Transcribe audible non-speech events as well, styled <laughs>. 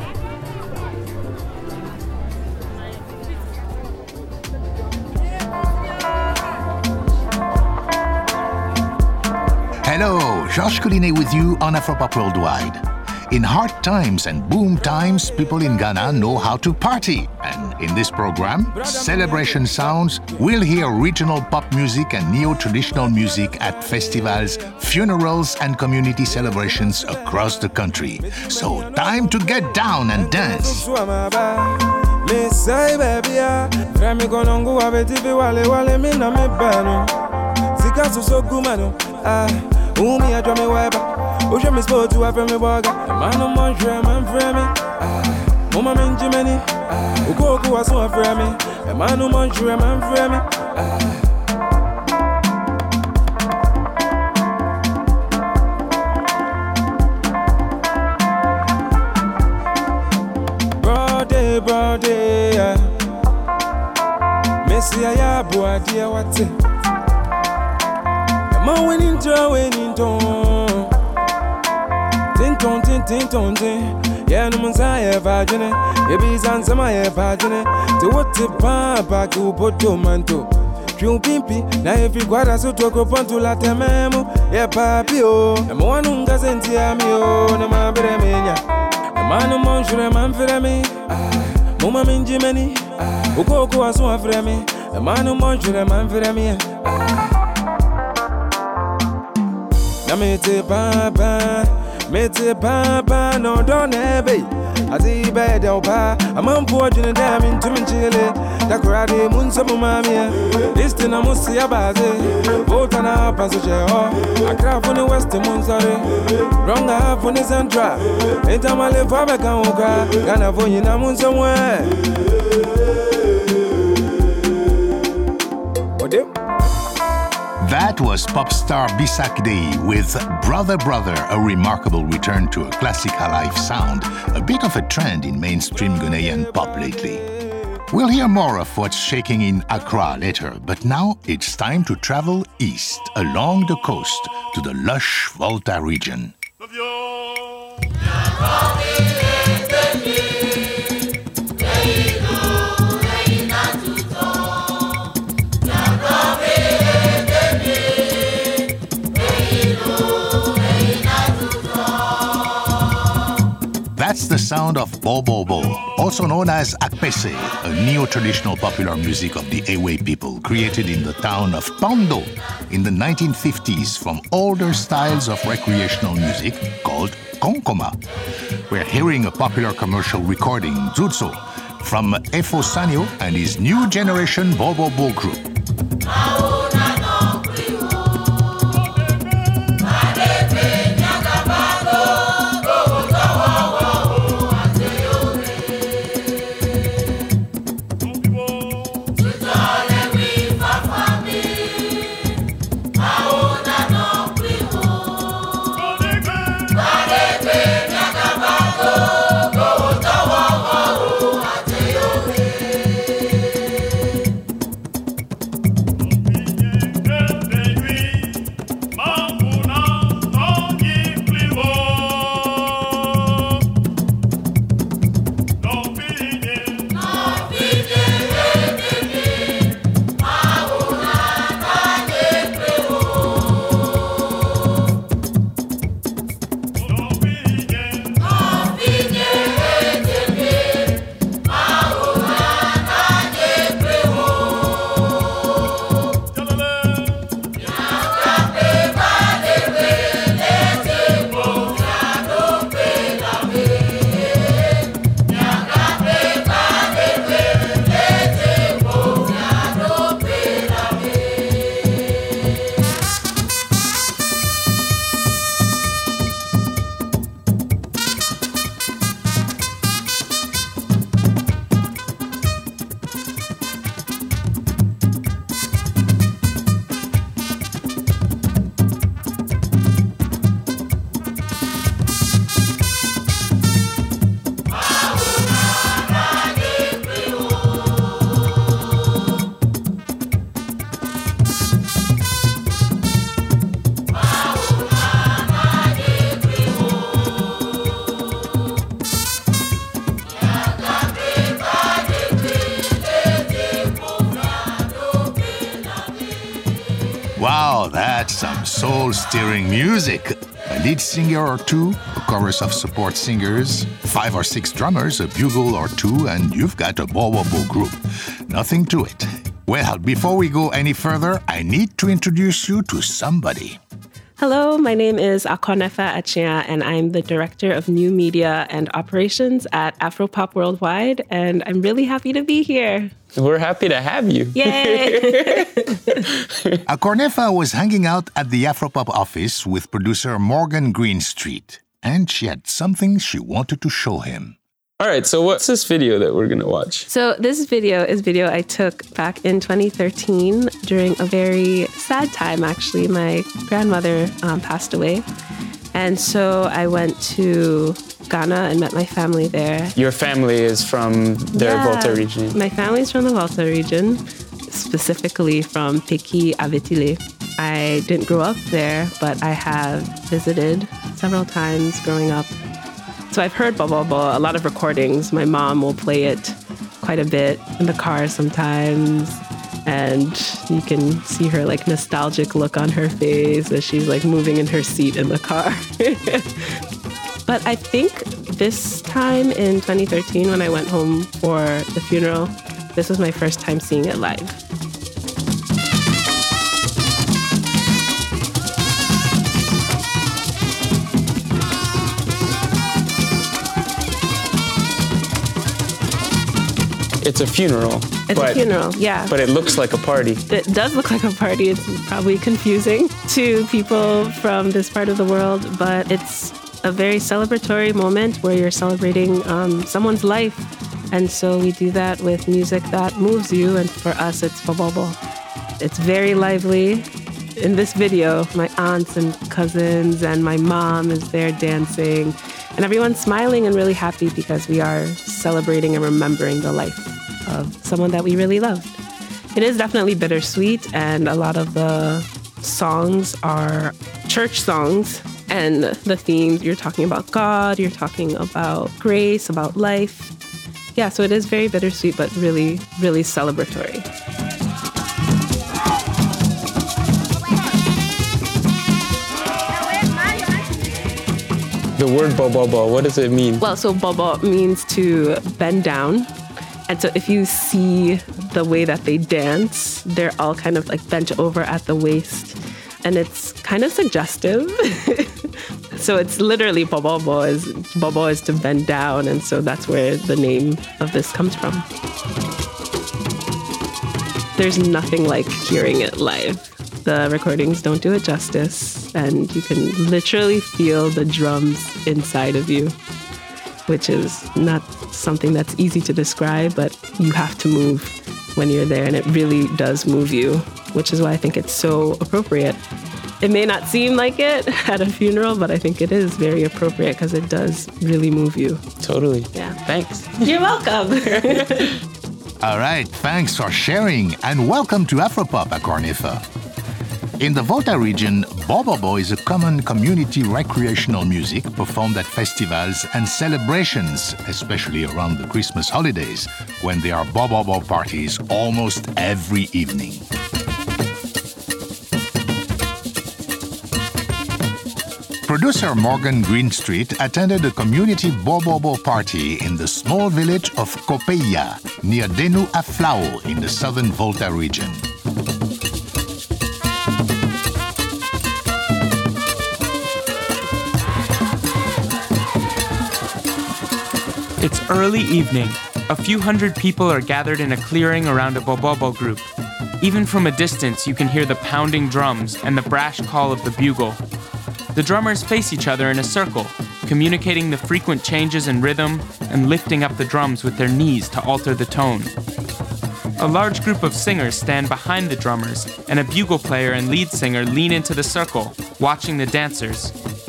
Georges Collinet with you on Afropop Worldwide. In hard times and boom times, people in Ghana know how to party. And in this program, Celebration Sounds, we'll hear regional pop music and neo traditional music at festivals, funerals, and community celebrations across the country. So, time to get down and dance. Who me a drum me wiper? Who show me sport to have me walker? The man no man drum man frame me. Ah, mama me Jimmy. Ah, who go go as one frame me? The man no man drum man frame me. Ah. Brody, yeah. Missy, I have what dear what's it? Ma winning draw winning ton. Tin ton tin tin ton tin. Yeah, no man's eye vagina. Yeah, be sans my vagina. To what the papa ku poto manto. Piu pimpi, na if you guarda so to go ponto la tememo. Yeah, papi oh. Na mo nunca senti ami oh, na ma bere menya. Na manu mon jure man fere me. Ah, mo ma minji meni. Ah, uko ko aso afre me. Na manu mon jure man fere me. Ah. Na mete papa, mete papa, no don't ebe. Ati bed opa, a man poor jin damn into me chile. Da karate mun some mamia. See about it. Vote on a passage. I craft on the west mun sorry. Wrong half on the central. A male for me can oka. Gana for you na mun somewhere. Ode. That was pop star Bisa Kdei with Brother Brother, a remarkable return to a classic life sound, a bit of a trend in mainstream Ghanaian pop lately. We'll hear more of what's shaking in Accra later, but now it's time to travel east along the coast to the lush Volta region. That's the sound of Bobobo, also known as Akpese, a neo-traditional popular music of the Ewe people, created in the town of Kpando in the 1950s from older styles of recreational music called konkoma. We're hearing a popular commercial recording, Zutso, from Efo Sanyo and his new generation Bobobo group. Wow, that's some soul stirring music. A lead singer or two, a chorus of support singers, five or six drummers, a bugle or two, and you've got a Bobobo group. Nothing to it. Well, before we go any further, I need to introduce you to somebody. Hello, my name is Akornefa Akyea, and I'm the Director of New Media and Operations at Afropop Worldwide, and I'm really happy to be here. We're happy to have you. Yay! <laughs> Akornefa was hanging out at the Afropop office with producer Morgan Greenstreet, and she had something she wanted to show him. All right, so what's this video that we're gonna watch? so, this video is video I took back in 2013 during a very sad time, actually. My grandmother um, passed away. And so I went to Ghana and met my family there. Your family is from the Yeah. Volta region. My family's from the Volta region, specifically from Peki Avetile. I didn't grow up there, but I have visited several times growing up. So I've heard Bobobo, a lot of recordings. My mom will play it quite a bit in the car sometimes. And you can see her like nostalgic look on her face as she's like moving in her seat in the car. <laughs> But I think this time in 2013, when I went home for the funeral, this was my first time seeing it live. It's a funeral. It's but, a funeral, yeah. But it looks like a party. it does look like a party. It's probably confusing to people from this part of the world, but it's a very celebratory moment where you're celebrating um, someone's life. And so we do that with music that moves you. And for us, it's Bobobo. It's very lively. In this video, my aunts and cousins and my mom is there dancing. And everyone's smiling and really happy because we are celebrating and remembering the life of someone that we really loved. It is definitely bittersweet, and a lot of the songs are church songs. And the themes you're talking about God, you're talking about grace, about life. Yeah, so it is very bittersweet, but really, really celebratory. The word bobobo, what does it mean? Well, so bobo means to bend down. And so if you see the way that they dance, they're all kind of like bent over at the waist. And it's kind of suggestive. <laughs> so it's literally bobo is bobo is to bend down, and so that's where the name of this comes from. There's nothing like hearing it live. The recordings don't do it justice, and you can literally feel the drums inside of you which is not something that's easy to describe, but you have to move when you're there, and it really does move you, which is why I think it's so appropriate. It may not seem like it <laughs> at a funeral, but I think it is very appropriate because it does really move you. Totally. Yeah. Thanks. <laughs> You're welcome. <laughs> All right, thanks for sharing, and welcome to Afropop, Akornefa. In the Volta region, Bobobo is a common community recreational music performed at festivals and celebrations, especially around the Christmas holidays, when there are Bobobo parties almost every evening. Producer Morgan Greenstreet attended a community Bobobo party in the small village of Kopeyia, near Denu Aflao in the southern Volta region. It's early evening. A few hundred people are gathered in a clearing around a Bobobo group. Even from a distance, you can hear the pounding drums and the brash call of the bugle. The drummers face each other in a circle, communicating the frequent changes in rhythm and lifting up the drums with their knees to alter the tone. A large group of singers stand behind the drummers, and a bugle player and lead singer lean into the circle, watching the dancers.